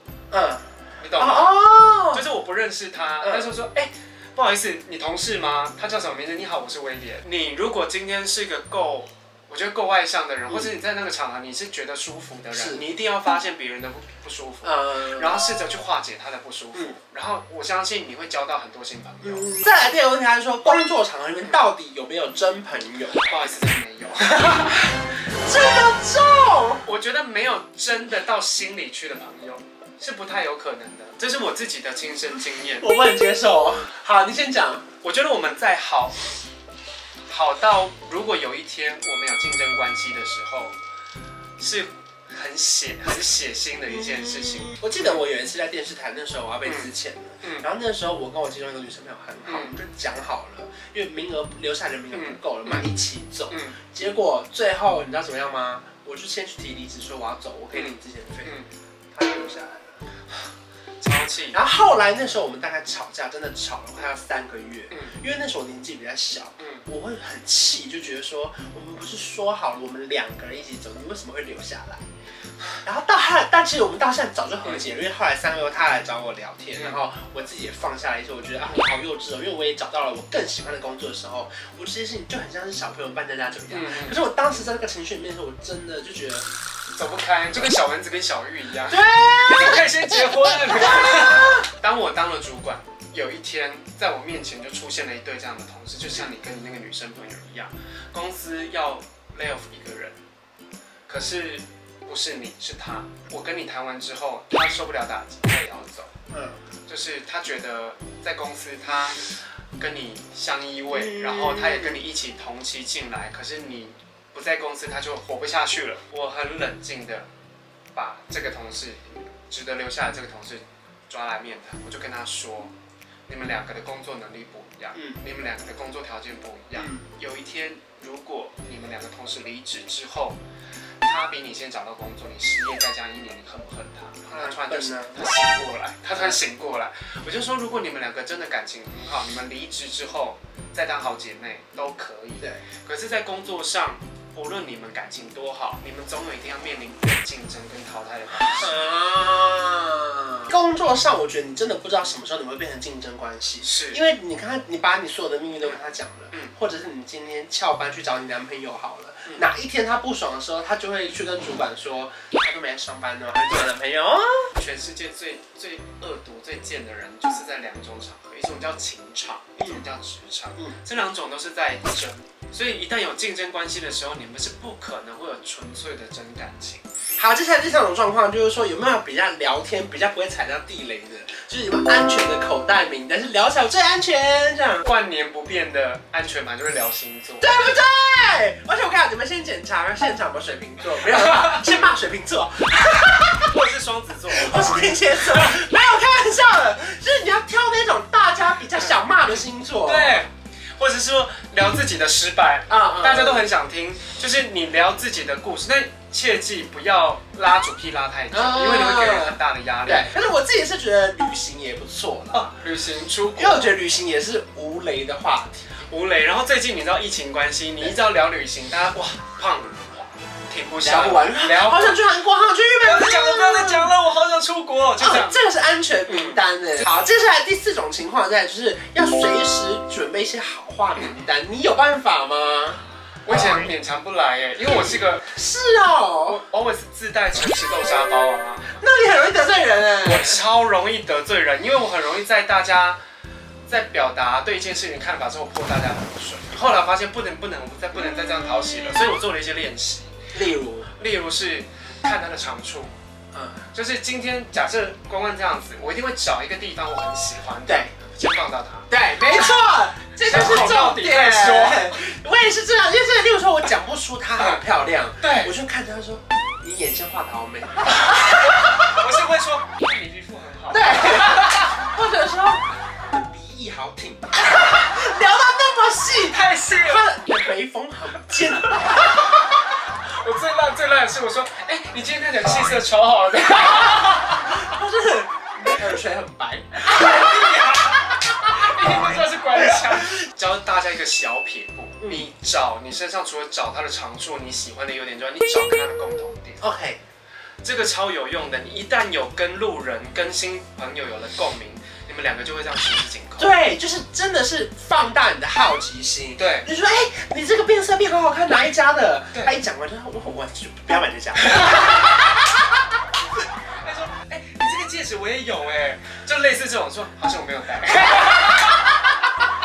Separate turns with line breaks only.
嗯，
你懂吗？
哦
就是我不认识他，
嗯
但是说，哎、不好意思，你同事吗？他叫什么名字？你好，我是威廉。你如果今天是个够，我觉得够外向的人，
嗯
或者你在那个场合你是呃觉得舒服的
是
人，你一定要发现别人的不不舒服，
嗯，
然后试着去化解他的不舒服，
嗯
然后我相信你会交到很多新朋友。
嗯再来第二个问题，他是说工作场合里面到底有没有真朋友？
不好意思，真的没有，
这个重，
我觉得没有真的到心里去的朋友是不太有可能的，这是我自己的亲身经验。
我不能接受。好，你先讲。
我觉得我们在好好到如果有一天我们有竞争关系的时候，是很血很血腥的一件事情。
我记得我有一次在电视台，那时候我要被资遣了，
嗯
然后那时候我跟我其中一个女生朋友很好，
嗯
我们就讲好了，因为名额留下来的名额不够了嘛，一起走。
嗯
结果最后你知道怎么样吗？我就先去提离职，说我要走，我可以领之前的费，
嗯，
她就留下来了。
超气。嗯
然后后来那时候我们大概吵架，真的吵了快要三个月，
嗯
因为那时候我年纪比较小，
嗯
我会很气，就觉得说我们不是说好了，我们两个人一起走，你为什么会留下来？然后到后来，但其实我们到现在早就和解了，因为后来三个月他来找我聊天，
嗯
然后我自己也放下了一些，我觉得啊我好幼稚哦，因为我也找到了我更喜欢的工作的时候，我这些事情就很像是小朋友办家家酒一样。
嗯，
可是我当时在那个情绪里面的时候，我真的就觉得，
走不开，就跟小蚊子跟小玉一样。
对
你们可以先结婚。当我当了主管，有一天在我面前就出现了一对这样的同事，就像你跟你那个女生朋友一样，公司要 lay off 一个人，可是不是你，是他。我跟你谈完之后，他受不了打击，他也要走，
嗯，
就是他觉得在公司他。跟你相依偎，
嗯
然后他也跟你一起同期进来，可是你不在公司，他就活不下去了。我很冷静的把这个同事值得留下的这个同事抓来面谈，我就跟他说，你们两个的工作能力不一样，
嗯
你们两个的工作条件不一样，
嗯
有一天如果你们两个同时离职之后，他比你先找到工作，你失业再加一年，你恨不恨他？他突然就是他醒过来，他突然醒过来。我就说，如果你们两个真的感情很好，你们离职之后再当好姐妹都可以。
对。
可是，在工作上，无论你们感情多好，你们总有一天要面临被竞争跟淘汰的方式。
啊，工作上我觉得你真的不知道什么时候你会变成竞争关系，
是
因为你看他，你把你所有的秘密都跟他讲了，
嗯
或者是你今天翘班去找你男朋友好了，
嗯
哪一天他不爽的时候，他就会去跟主管说，他都没来上班的嘛，他去找男朋友啊，
全世界最最恶毒、最贱的人，就是在两种场合，一种叫情场，一种叫职场。
嗯
这两种都是在争，所以一旦有竞争关系的时候，你们是不可能会有纯粹的真感情。
好，接下来第三种状况就是说，有没有比较聊天比较不会踩到地雷的，就是你们安全的口袋名单是聊起来最安全这样，
万年不变的安全码就是聊星座，
对不对？而且我看你们先检查现场有没有水瓶座，没有啦，先骂水瓶座，
或者是双子座。
我是天蝎座，没有开玩笑的，就是你要挑那种大家比较想骂的星座，
对，或者是说聊自己的失败，
啊，啊
大家都很想听，就是你聊自己的故事，但切记不要拉主题拉太久，
啊
因为你会给人很大的压力。
对，但是我自己是觉得旅行也不错啦，
哦，旅行出国
因为我觉得旅行也是无雷的话题。
吴磊，然后最近你知道疫情关系，你一直要聊旅行，大家哇胖，停不下，
聊不完，
聊
好想去韩国，好想去日
不
本。
要再讲了，不要再讲了，我好想出国哦，就这
哦
样，。嗯
这个是安全名单哎。好，接下来第四种情况，再来就是要随时准备一些好话名单，你有办法吗？
我以前勉强不来耶，因为我 是个
是哦
我，always 自带诚实豆沙包啊，
那你很容易得罪人
我
哎。
超容易得罪人，因为我很容易在大家在表达对一件事情的看法之后泼大家冷水。后来发现不能不能再不能再这样讨喜了，所以我做了一些练习，
例如，
例如是看他的长处。
嗯，
就是今天假设关关这样子，我一定会找一个地方我很喜欢的，
对，
先放大它。
对，没错，这就是
想好到
重
底
点
再。
我也是这样，因为这个，例如说我讲不出她很漂亮，
对
我就看着她说，你眼线画的好美。
我是会说，你皮肤很好。
对，或者说鼻翼好挺，聊到那么细，
太细了。
他的眉峰很尖，
我最烂最烂的是我说，哎、你今天看起来气色超好的。
他是你的耳垂很白。
一听就知道是官腔。教大家一个小撇步，你找你身上除了找他的长处、你喜欢的优点之外，你找跟他的共同点，
OK，
这个超有用的。你一旦有跟路人、跟新朋友有了共鸣，你们两个就会这样十指紧扣。
对，就是真的是放大你的好奇心。
对
你说，哎、你这个变色变好好看，哪一家的？
对
他一讲完就说，我我就不要买这家。
他说，哎、你这个戒指我也有哎、就类似这种说，好像我没有戴。